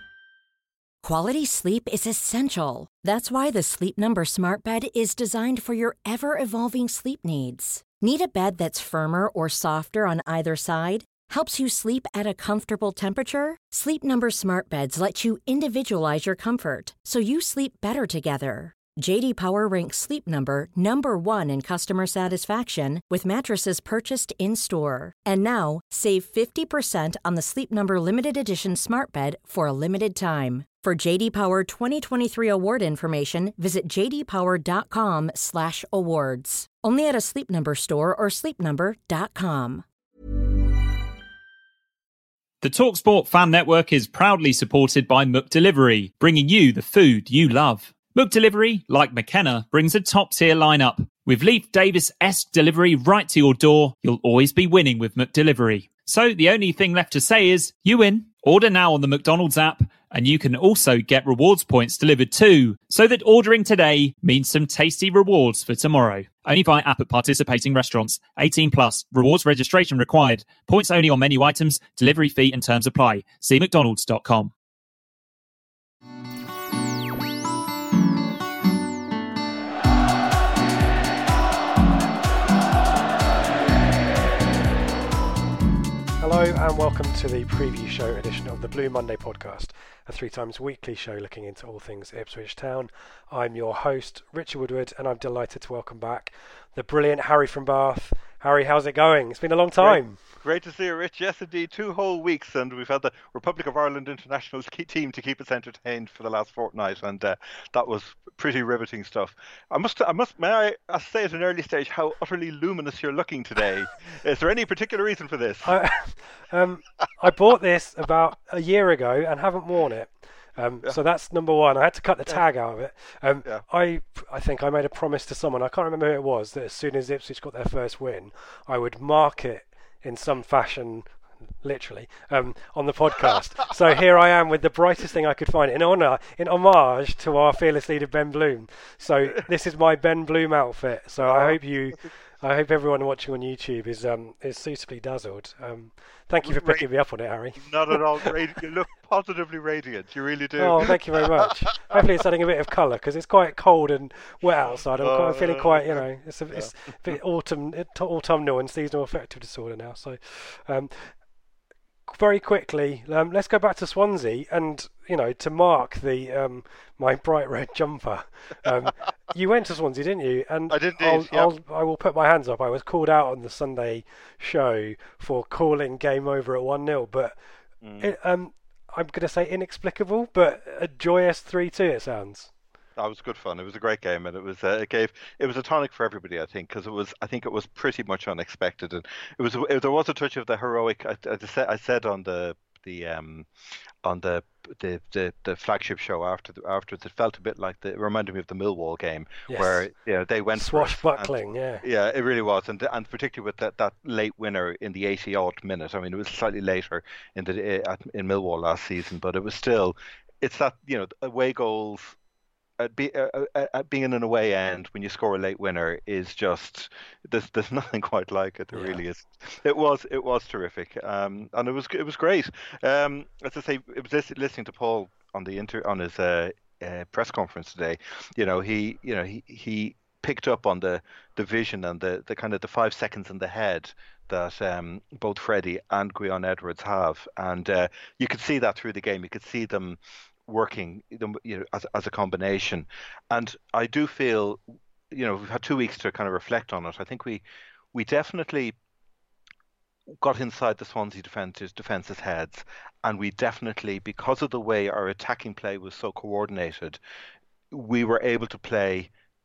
Quality sleep is essential. That's why the Sleep Number Smart Bed is designed for your ever evolving sleep needs. Need a bed that's firmer or softer on either side? Helps you sleep at a comfortable temperature? Sleep Number Smart Beds let you individualize your comfort so you sleep better together. JD Power ranks Sleep Number number 1 in customer satisfaction with mattresses purchased in-store. And now, save 50% on the Sleep Number limited edition Smart Bed for a limited time. For JD Power 2023 award information, visit jdpower.com/awards. Only at a Sleep Number store or sleepnumber.com. The Talksport Fan Network is proudly supported by McDelivery, bringing you the food you love. McDelivery, like McKenna, brings a top tier lineup. With Leif Davis esque delivery right to your door, you'll always be winning with McDelivery. So the only thing left to say is, you win. Order now on the McDonald's app, and you can also get rewards points delivered too, so that ordering today means some tasty rewards for tomorrow. Only via app at participating restaurants. 18 plus. Rewards registration required. Points only on menu items. Delivery fee and terms apply. See mcdonalds.com. Hello and welcome to the preview show edition of the Blue Monday podcast, a three times weekly show looking into all things Ipswich Town. I'm your host, Richard Woodward, and I'm delighted to welcome back the brilliant Harry from Bath. Harry, how's it going? It's been a long time. Great to see you, Rich. Yes, indeed, two whole weeks, and we've had the Republic of Ireland international ski team to keep us entertained for the last fortnight, and uh, that was pretty riveting stuff. I must, I must, may I say at an early stage how utterly luminous you're looking today? Is there any particular reason for this? I, um, I bought this about a year ago and haven't worn it. Um, Yeah. So that's number one. I had to cut the tag out of it. Um, Yeah. I I think I made a promise to someone. I can't remember who it was. That as soon as Ipswich got their first win, I would mark it in some fashion, literally, um, on the podcast. so here I am with the brightest thing I could find in honor, in homage to our fearless leader Ben Bloom. So this is my Ben Bloom outfit. So I hope you. I hope everyone watching on YouTube is um, is suitably dazzled. Um, thank you for picking me up on it, Harry. Not at all. You look positively radiant. You really do. Oh, thank you very much. Hopefully, it's adding a bit of colour because it's quite cold and wet outside. I'm quite, feeling quite, you know, it's a, it's a bit autumn, autumnal and seasonal affective disorder now. So, um, very quickly, um, let's go back to Swansea and you know to mark the um, my bright red jumper. Um, you went to Swansea, didn't you? And I did I'll, yep. I'll, I will put my hands up. I was called out on the Sunday show for calling game over at one 0 but Mm. it, um, I'm going to say inexplicable, but a joyous three-two. It sounds. That was good fun. It was a great game, and it was uh, it gave it was a tonic for everybody. I think because it was I think it was pretty much unexpected, and it was it, there was a touch of the heroic. I, I, said, I said on the the um on the the, the, the flagship show after the, afterwards, it felt a bit like the it reminded me of the Millwall game Yes. where you know they went Swashbuckling, yeah. yeah, it really was, and and particularly with that, that late winner in the 80 odd minute. I mean, it was slightly later in the at, in Millwall last season, but it was still, it's that you know away goals. Uh, be, uh, uh, uh, being in an away end when you score a late winner is just there's there's nothing quite like it. There Yeah. really is. It was it was terrific, um, and it was it was great. Um, as I say, it was listening to Paul on the inter on his uh, uh, press conference today. You know, he you know he he picked up on the the vision and the the kind of the five seconds in the head that um, both Freddie and Gwion Edwards have, and uh, you could see that through the game. You could see them working you know as as a combination, and I do feel you know we've had two weeks to kind of reflect on it. I think we we definitely got inside the Swansea defenses defenses heads, and we definitely because of the way our attacking play was so coordinated, we were able to play